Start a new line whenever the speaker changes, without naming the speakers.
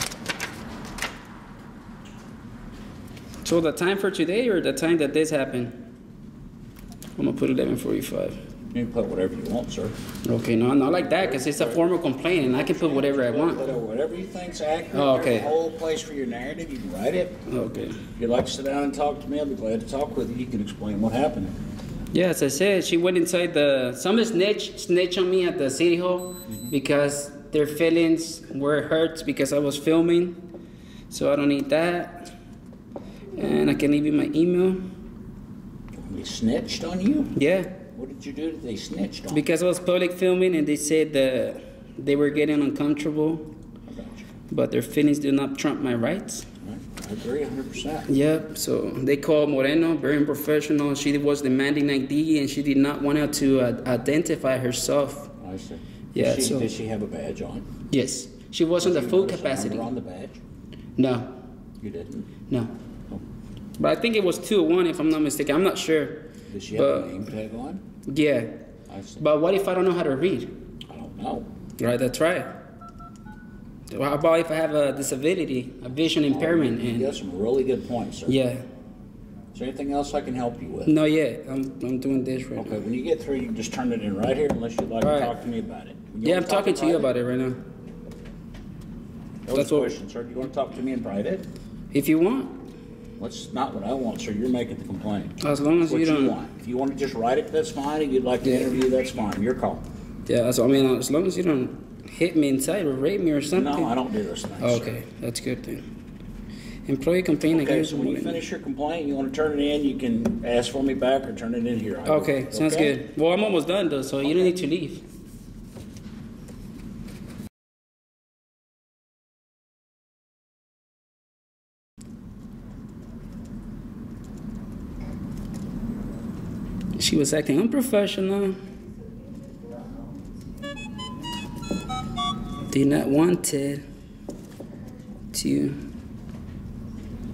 So the time for today or the time that this happened? I'm gonna put 11:45.
You can put whatever you want, sir.
Okay, no, not like that, cause it's a formal complaint, and I can put whatever I want.
Whatever, whatever you think's accurate.
Oh, okay.
There's a whole place for your narrative. You can write it.
Okay.
If you'd like to sit down and talk to me, I'll be glad to talk with you. You can explain what happened.
Yeah, as I said, she went inside the some snitch snitch on me at the city hall mm-hmm. because their feelings were hurt because I was filming. So I don't need that. And I can leave you my email.
They snitched on you?
Yeah,
What did you do they snitched on?
because I was public filming and they said that they were getting uncomfortable,
I got you.
but their feelings do not trump my rights.
I agree 100%.
Yep. So they called Moreno, very unprofessional. She was demanding ID and she did not want her to uh, identify herself.
I see.
Yeah,
she,
so-
did she have a badge on?
Yes, she was on the full capacity.
on the badge?
No,
You didn't?
no.
Oh.
But I think it was two one, if I'm not mistaken. I'm not sure.
Did she have a name tag on?
yeah. But what if I don't know how to read?
I don't know.
Right, that's right. How about if I have a disability, a vision impairment, oh,
You
and
got some really good points, sir.
yeah,
Is there anything else I can help you with?
no, yet. I'm I'm doing this right
Okay,
now.
when you get through, you can just turn it in right here unless you'd like
All
to
right.
talk to me about it.
Yeah, I'm
talk
talking to you about it right now.
That
That's
a
what-
question, sir. Do you want to talk to me in private?
If you want,
That's not what I want, sir. You're making the complaint.
as long as
What
you
you
don't.
want. If you want to just write it, that's fine. If you'd like to
Yeah.
interview, that's fine. Your call.
Yeah, so I mean, as long as you don't hit me inside or rape me or something.
No, I don't do those things.
Okay, that's good then. Employee complaint
Okay,
against
so when you finish your complaint, you wanna turn it in, you can ask for me back or turn it in here.
Okay, sounds
okay?
good. Well, I'm almost done though, so you don't need to leave. She was acting unprofessional. Did not wanted to